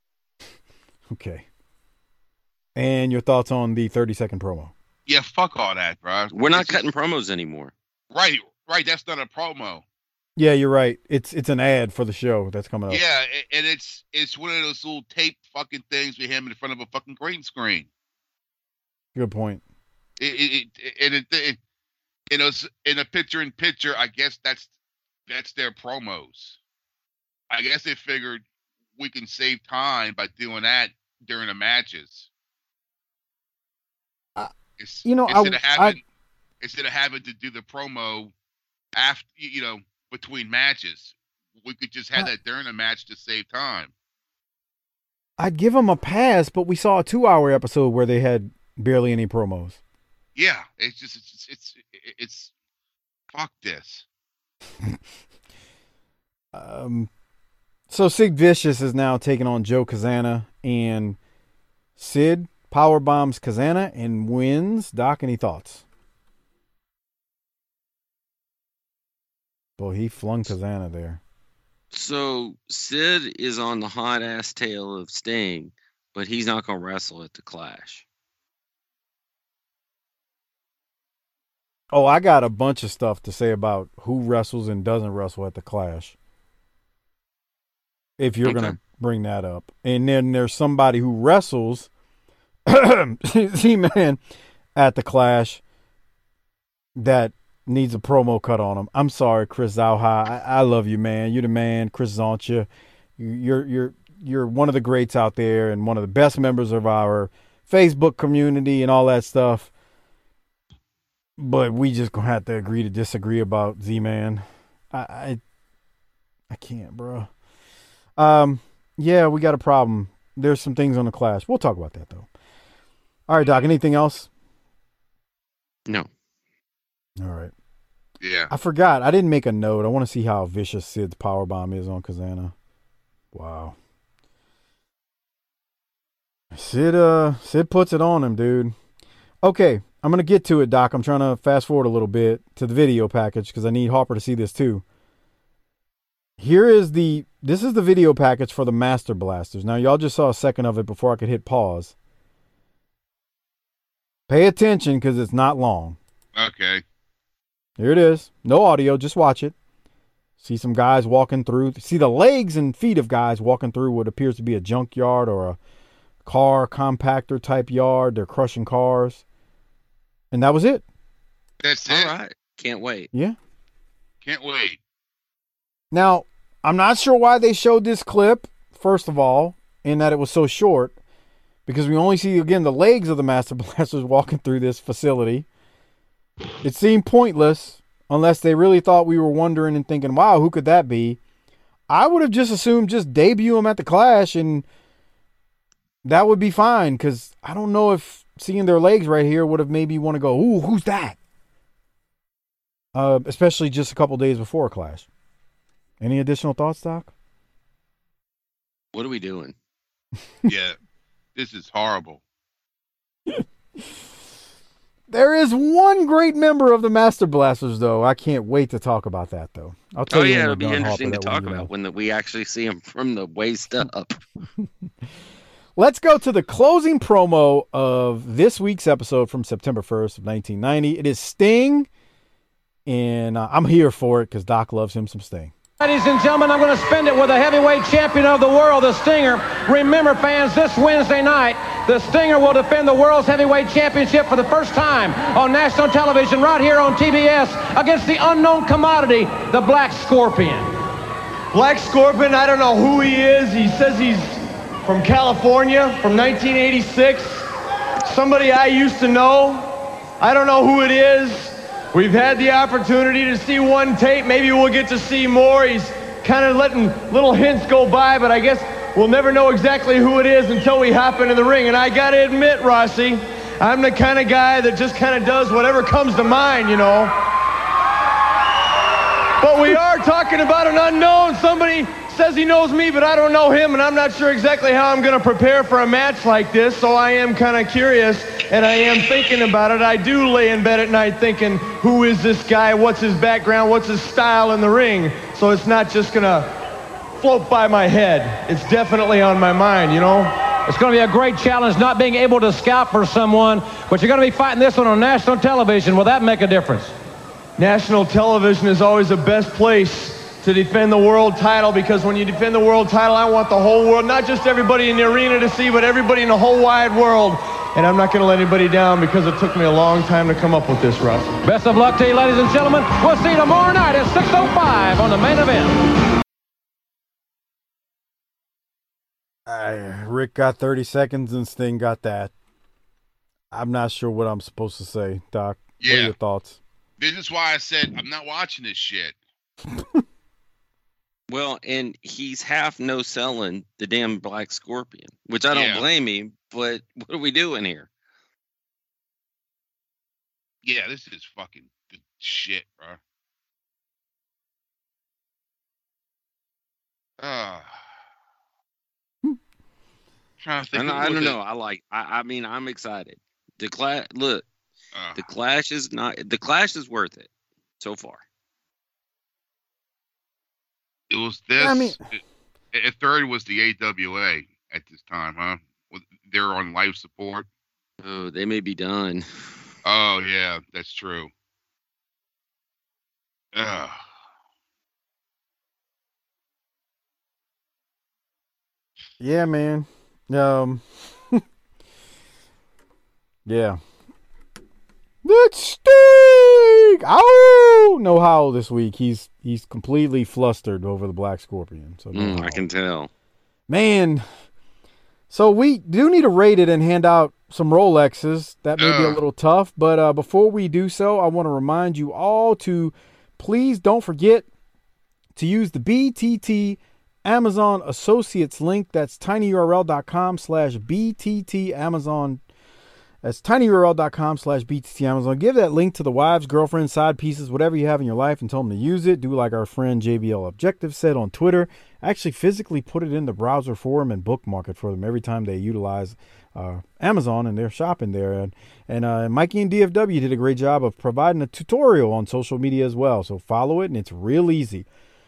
Okay. And your thoughts on the 30 second promo? Yeah, fuck all that, bro. We're not This is- cutting promos anymore. Right, right. That's not a promo. Yeah, you're right. It's it's an ad for the show that's coming up. Yeah, and it's it's one of those little tape fucking things with him in front of a fucking green screen. Good point. It, it, it, and it, it, you know, in a picture in picture, I guess that's that's their promos. I guess they figured we can save time by doing that during the matches. It's- you know, I- instead of I- having instead of having to do the promo after you know between matches, we could just have that during a match to save time. I'd give them a pass, but we saw a two hour episode where they had barely any promos. Yeah, it's just it's it's it's, it's fuck this. Um, so Sid Vicious is now taking on Joe Cazana, and Sid power bombs Cazana and wins. Doc, any thoughts? Boy, he flung Cazana there. So Sid is on the hot ass tail of Sting, but he's not going to wrestle at the Clash. Oh, I got a bunch of stuff to say about who wrestles and doesn't wrestle at the Clash. If you're Okay. gonna bring that up, and then there's somebody who wrestles, see man, at the Clash that needs a promo cut on him. I'm sorry, Chris Zauha. I, I love you, man. You're the man, Chris Zoncha. You're you're you're one of the greats out there and one of the best members of our Facebook community and all that stuff but we just gonna have to agree to disagree about Z Man. I, I I can't, bro. Um, yeah, we got a problem. There's some things on the clash. We'll talk about that though. All right, Doc. Anything else? No. All right. Yeah. I forgot. I didn't make a note. I want to see how vicious Sid's power bomb is on Cazana. Wow. Sid uh Sid puts it on him, dude. Okay, I'm gonna get to it, Doc. I'm trying to fast forward a little bit to the video package because I need Harper to see this too. Here is the this is the video package for the Master Blasters. Now y'all just saw a second of it before I could hit pause. Pay attention because it's not long. Okay. Here it is. No audio, just watch it. See some guys walking through. See the legs and feet of guys walking through what appears to be a junkyard or a car compactor type yard. They're crushing cars. And that was it. That's it. All right. Can't wait. Yeah. Can't wait. Now, I'm not sure why they showed this clip, first of all, in that it was so short, because we only see, again, the legs of the Master Blasters walking through this facility. It seemed pointless unless they really thought we were wondering and thinking, wow, who could that be? I would have just assumed just debut them at the Clash and that would be fine because I don't know if seeing their legs right here would have made me want to go, ooh, who's that? Uh, especially just a couple days before a Clash. Any additional thoughts, Doc? What are we doing? Yeah. this is horrible. There is one great member of the Master Blasters, though. I can't wait to talk about that, though. I'll tell Oh you. yeah, it'll be interesting to talk way you know. about when the, we actually see him from the waist up. Let's go to the closing promo of this week's episode from September 1st of 1990. It is Sting, and uh, I'm here for it because Doc loves him some Sting. Ladies and gentlemen, I'm going to spend it with a heavyweight champion of the world, the Stinger. Remember, fans, this Wednesday night, the Stinger will defend the World's Heavyweight Championship for the first time on national television right here on TBS against the unknown commodity, the Black Scorpion. Black Scorpion, I don't know who he is. He says he's from California, from 1986. Somebody I used to know. I don't know who it is. We've had the opportunity to see one tape. Maybe we'll get to see more. He's kind of letting little hints go by, but I guess we'll never know exactly who it is until we hop into the ring. And I got to admit, Rossi, I'm the kind of guy that just kind of does whatever comes to mind, you know. But we are talking about an unknown. Somebody says he knows me, but I don't know him, and I'm not sure exactly how I'm going to prepare for a match like this, so I am kind of curious, and I am thinking about it. I do lay in bed at night thinking, who is this guy? What's his background? What's his style in the ring? So it's not just going to float by my head. It's definitely on my mind, you know? It's going to be a great challenge not being able to scout for someone, but you're going to be fighting this one on national television. Will that make a difference? National television is always the best place to defend the world title because when you defend the world title, I want the whole world, not just everybody in the arena to see, but everybody in the whole wide world. And I'm not going to let anybody down because it took me a long time to come up with this, Russ. Best of luck to you, ladies and gentlemen. We'll see you tomorrow night at 6.05 on the main event. Uh, Rick got 30 seconds and Sting got that. I'm not sure what I'm supposed to say, Doc. Yeah. What are your thoughts? This is why I said I'm not watching this shit. Well, and he's half no selling the damn Black Scorpion, which I don't Yeah. blame him. But what are we doing here? Yeah, this is fucking th- shit, bro. Ah. Trying to think. I, I don't it? know. I like. I, I mean, I'm excited. The clash. Look, Uh, the clash is not. The clash is worth it so far. It was this. I mean- it- third was the AWA at this time, huh? They're on life support. Oh, they may be done. Oh yeah, that's true. Ugh. Yeah, man. Um. yeah. Let's Sting! Ow! No howl this week. He's he's completely flustered over the Black Scorpion. So no Mm, I can tell. Man, so we do need to rate it and hand out some Rolexes. That may be a little tough, but uh, before we do so, I want to remind you all to please don't forget to use the BTT Amazon Associates link. That's tinyurl.com slash BTT Amazon. That's tinyurl.com slash Amazon. Give that link to the wives, girlfriends, side pieces, whatever you have in your life, and tell them to use it. Do like our friend JBL Objective said on Twitter. Actually, physically put it in the browser for them and bookmark it for them every time they utilize uh, Amazon and they're shopping there. And, and uh, Mikey and DFW did a great job of providing a tutorial on social media as well. So follow it, and it's real easy.